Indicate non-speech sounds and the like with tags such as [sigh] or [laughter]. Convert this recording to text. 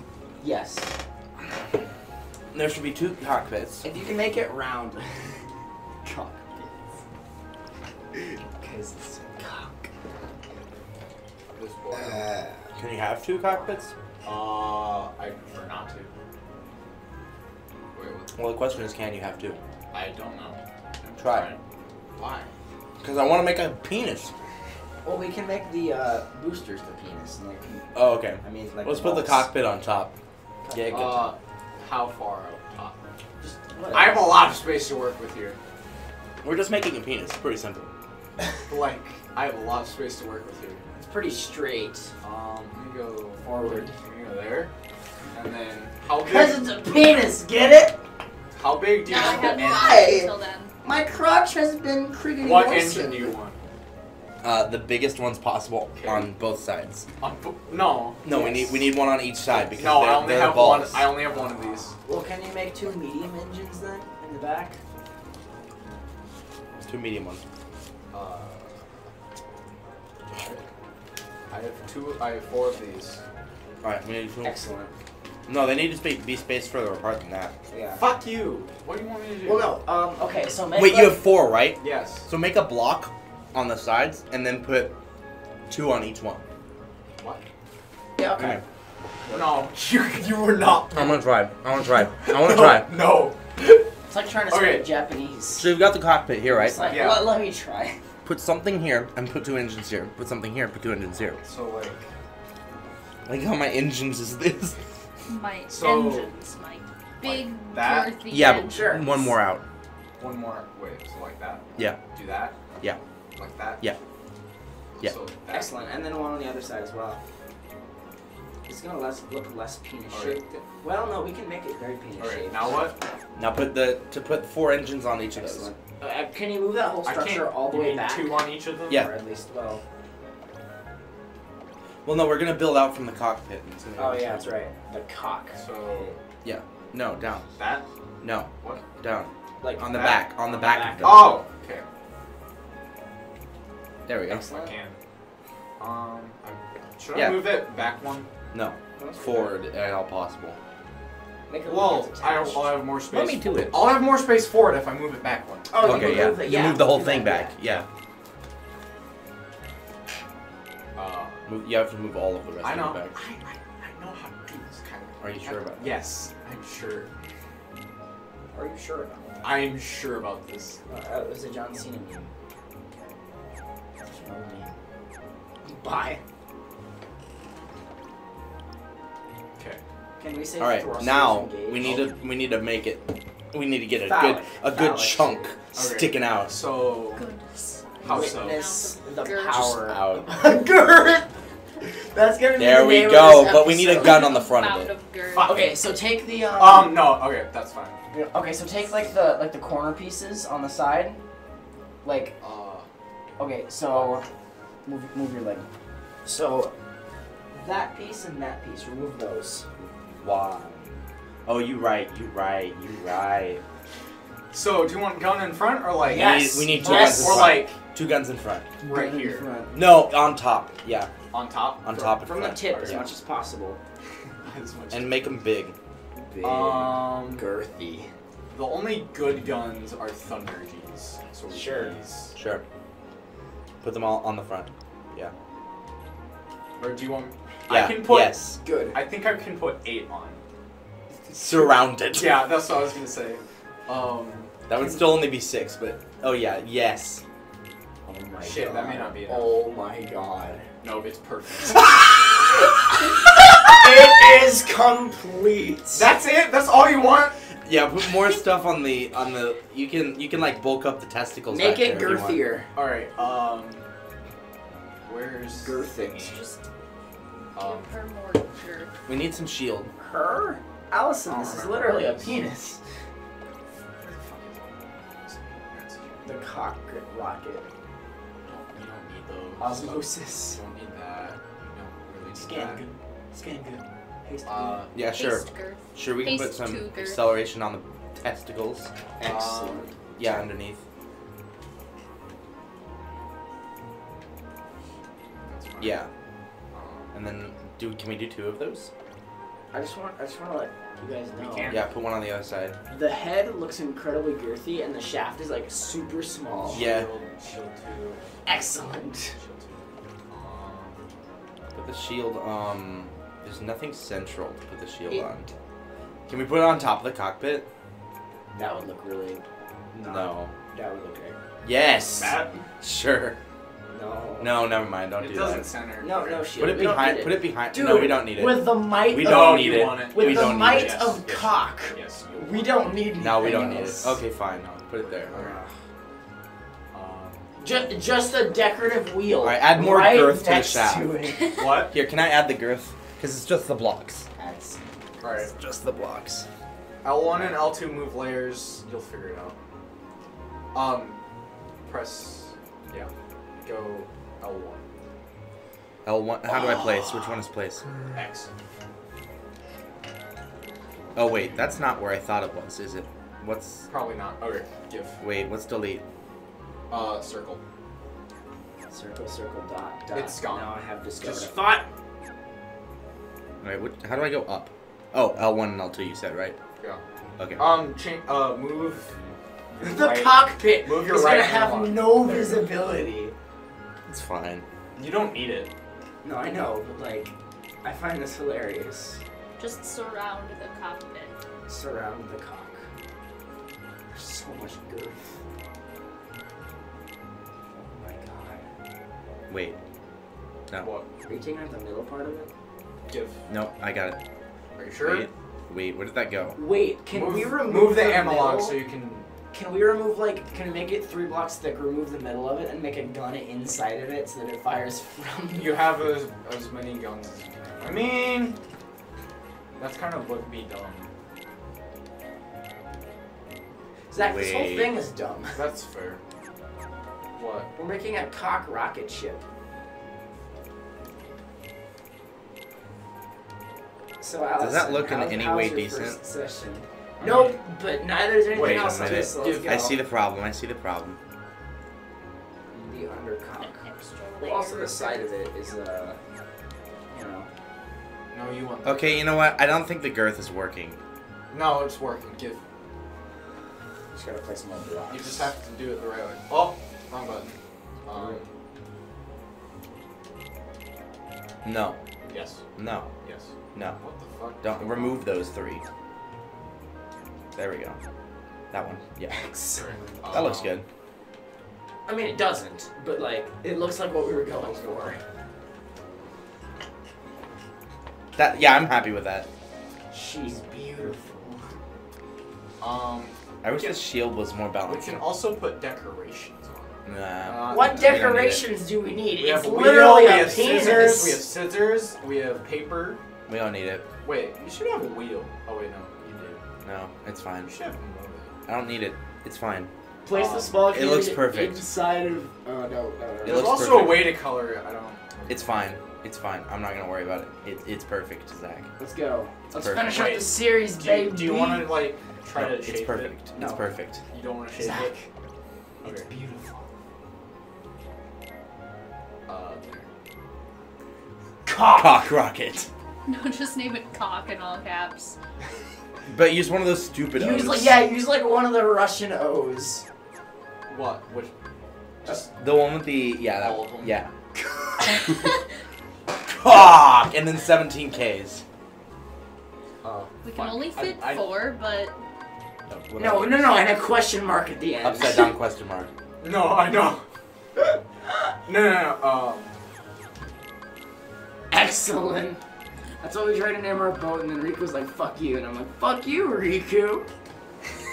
yes. There should be two cockpits. If you can make it round. [laughs] Cockpits. [laughs] Because it's a cock. This boy. Can you have two cockpits? Uh, I prefer not to. Wait, what? Well, the question is, can you have two? I don't know. Try it. Why? Because I want to make a penis. Well, we can make the uh, boosters the penis. And like, Oh, okay. I mean, like Let's the put the cockpit on top. Yeah, good. Uh, how far up top? Just. I have a lot of space to work with here. We're just making a penis. Pretty simple. [laughs] Like, I have a lot of space to work with here. It's pretty straight. Um, let me go Forward. Let me go there. And then, how big? Because it's a penis, get it? How big do you No, I want the had engine? five until then. My crotch has been criggity What moistened. engine do you want? Uh, the biggest ones possible Okay. on both sides. On bo- no. No, we need we need one on each side because No, they're, I only they're have the one. balls. I only have one of these. Well, can you make two medium engines then in the back? Two medium ones. Uh, I have two. I have four of these. All right, we need two. Excellent. No, they need to spa- be spaced further apart than that. Yeah. Fuck you. What do you want me to do? Well, no. Um. Okay. So make. Wait, like, you have four, right? Yes. So make a block on the sides and then put two on each one. What? Yeah. Okay. No, [laughs] you you were not. I'm gonna try. I want to try. I want to no, try. No. It's like trying to speak Okay. Japanese. So you've got the cockpit here, right? It's like, Yeah. let, let me try. Put something here and put two engines here. Put something here, put two engines here. So like, Like how my engines is this. My So- engines, my big, that? girthy Yeah, but engines. Sure. one more out. one more. Wait. So like that. Yeah. Do that. Yeah. Like that. Yeah. Yeah. So that. Excellent. And then one on the other side as well. It's gonna less, look less penis Alright. shaped. Well, no, we can make it very penis Alright. shaped. Now what? Now put the to put four engines on each of those. Excellent. Uh, can you move that whole I structure can't. all the you way mean back? Two on each of them. Yeah. Or at least, well. Well, no, we're gonna build out from the cockpit. and it's gonna Oh be- yeah, that's right. The cock. So Yeah. No, down. that. No, What? down. Like On the That? back. On the On the back. back. of them. Oh. Okay. There we go. I can. Um. I, should Yeah. I move it back one? No, forward at all possible. Make it Well, look like it's I, attached. I'll have more space. Let me do it. I'll have more space for it if I move it back one. Oh, you okay, can yeah. move it, You yeah. move the whole thing that, back. Yeah. Move, you have to move all of the rest I know. of I, it back. I, I know how to do this kind of. thing. Are you sure about that? Yes, I'm sure. Are you sure about that? I'm sure about this. Uh, it was a John Cena meme. Bye. Okay. Can we say All right, now we need to we need to make it. We need to get a Phallic. good a good chunk Okay. sticking out. So Goodness. How so? The Girth. power Out. [laughs] of girth. That's gonna be There the we name go, Of this but we need a episode. gun on the front of it. Fuck. Okay, so take the um. um no okay that's fine. Okay, so take like the like the corner pieces on the side, like Uh okay, so move move your leg. So that piece and that piece, remove those. Why? Oh, you right. You right. You right. so do you want gun in front or like Yes. we need two yes. guns in or front. like Two guns in front. right Gun here front. No, on top. Yeah, on top on top and From the front. tip as Yeah. much as possible. [laughs] As much And make them big. Big, um girthy. the only good guns are Thunder G's. So Sure. these. Sure. Put them all on the front. Yeah. Or do you want? Yeah. I can put. yes. Good. I think I can put eight on. Surrounded. Yeah, that's what I was gonna say. Um, That would still only be six, but oh yeah, yes. Oh my Shit, god. that may not be enough. Oh my god. no, it's perfect. [laughs] [laughs] it is complete. that's it. That's all you want. Yeah, put more stuff on the on the. You can you can like bulk up the testicles. Make back it there if you want. girthier. All right. Um, where's Girthing. Just Um, give her more girth. We need some shield. Her? Allison, this is literally a penis. the fuck The cock rocket. Osmosis. Don't need that. You don't really Scan that. good. Scan good. Haste Uh, Yeah, sure. Taste. Sure, we can put some to acceleration on the testicles. Excellent. um, Yeah, underneath. Yeah. Um, And then do can we do two of those? I just want I just want to let you guys know. can. Yeah, put one on the other side. The head looks incredibly girthy, and the shaft is like super small. Yeah. Shield, shield two. Excellent. Shield two. Um, Put the shield um there's nothing central to put the shield It- on. Can we put it on top of the cockpit? That would look really. No. That would look great. Yes. that Sure. No. No, never mind. Don't it do doesn't that. center. No, no shield. Put it We don't behind. need Put it behind. Dude, no, we don't need it. With the might. We of, don't you need it. want it. With we the don't need might it. Of yes, cock. Yes. you We don't need. No, we anything don't need it. else. Okay, fine. No, put it there. it. Um, Just, just a decorative wheel. Alright, add more right girth to the next shaft. To it. [laughs] [laughs] what? Here, can I add the girth? Because it's just the blocks. That's Alright. It's just the blocks. L1 and L2 move layers. You'll figure it out. Um, press. Yeah. Go L1. L1. How do I place? Which one is place? X. Oh wait, that's not where I thought it was, is it? What's? Probably not. Okay. Give. Wait, what's delete? Uh, circle. circle, circle, dot, dot. It's gone. Now I have discovered Just- a thought. Wait, what? How do I go up? Oh, L1 and L2. You said right? Yeah. Okay. Um, change. Uh, move. The right- cockpit Move your is right gonna have analog. no There. visibility. It's fine. You don't need it. No, I know, but like, I find this hilarious. Just surround the cockpit. Surround the cock. There's so much girth. Oh my god. Wait. No. What? Are you taking out the middle part of it? Give. No, I got it. Are you sure? Wait. Wait, where did that go? Wait, can move, we remove move the, the analog middle? so you can? Can we remove like can we make it three blocks thick, remove the middle of it, and make a gun inside of it so that it fires [laughs] from You have as, as many guns as you can. I mean, that's kind of would be dumb. Zach, this whole Wait. thing is dumb. [laughs] That's fair. What? We're making a cock rocket ship. So does that look in how's- any how's way your decent? First session? Nope, but neither is anything Wait a else. to minute. this, so let's Give- go. I see the problem. I see the problem. the undercock. Well, also the side of it is uh, you know. No, you want. Okay, you know what? I don't think the girth is working. No, it's working. Give. Just gotta place more blocks. You just have to do it the right way. Oh, wrong button. Um. No. Yes. No. Yes. No. What the fuck? Don't remove those three. There we go. That one. Yeah. on? That looks good. I mean, it doesn't, but like, it looks like what we were going for. That yeah, I'm happy with that. She's beautiful. Um, I wish the shield was more balanced. we can also put decorations on. it. Nah. Uh, What we don't need it. decorations do we need? We it's have literally wheel, we a have penis. scissors, we have scissors, we have paper. We don't need it. Wait, you should have a wheel. Oh wait, no, you do. No, it's fine. You should have more. I don't need it. It's fine. Place Um, the small it looks perfect. inside of. Oh no, no, no. There's looks also perfect. a way to color it. I don't. It's fine. It's fine. I'm not gonna worry about it. it it's perfect, Zach. Let's go. Let's perfect. finish up the series, Do baby. you, do you want to like try No, to shape it? it's perfect. it? It's perfect. You don't want to shape Zach, it. it's beautiful. Uh, Cock. Cock rocket. [laughs] No, just name it cock in all caps. [laughs] But use one of those stupid Use O's. like yeah, use like one of the Russian O's. what? Which? Just The one with the yeah that All of them? yeah. [laughs] Cock and then 17 Ks. uh, We can fuck. only fit I, I, four, but No, no, no, and a question mark at the end. Upside down question mark. No, I know. [laughs] no, no, no. Uh, Excellent. That's why we tried to name our boat, and then Riku's like, "Fuck you," and I'm like, "Fuck you, Riku."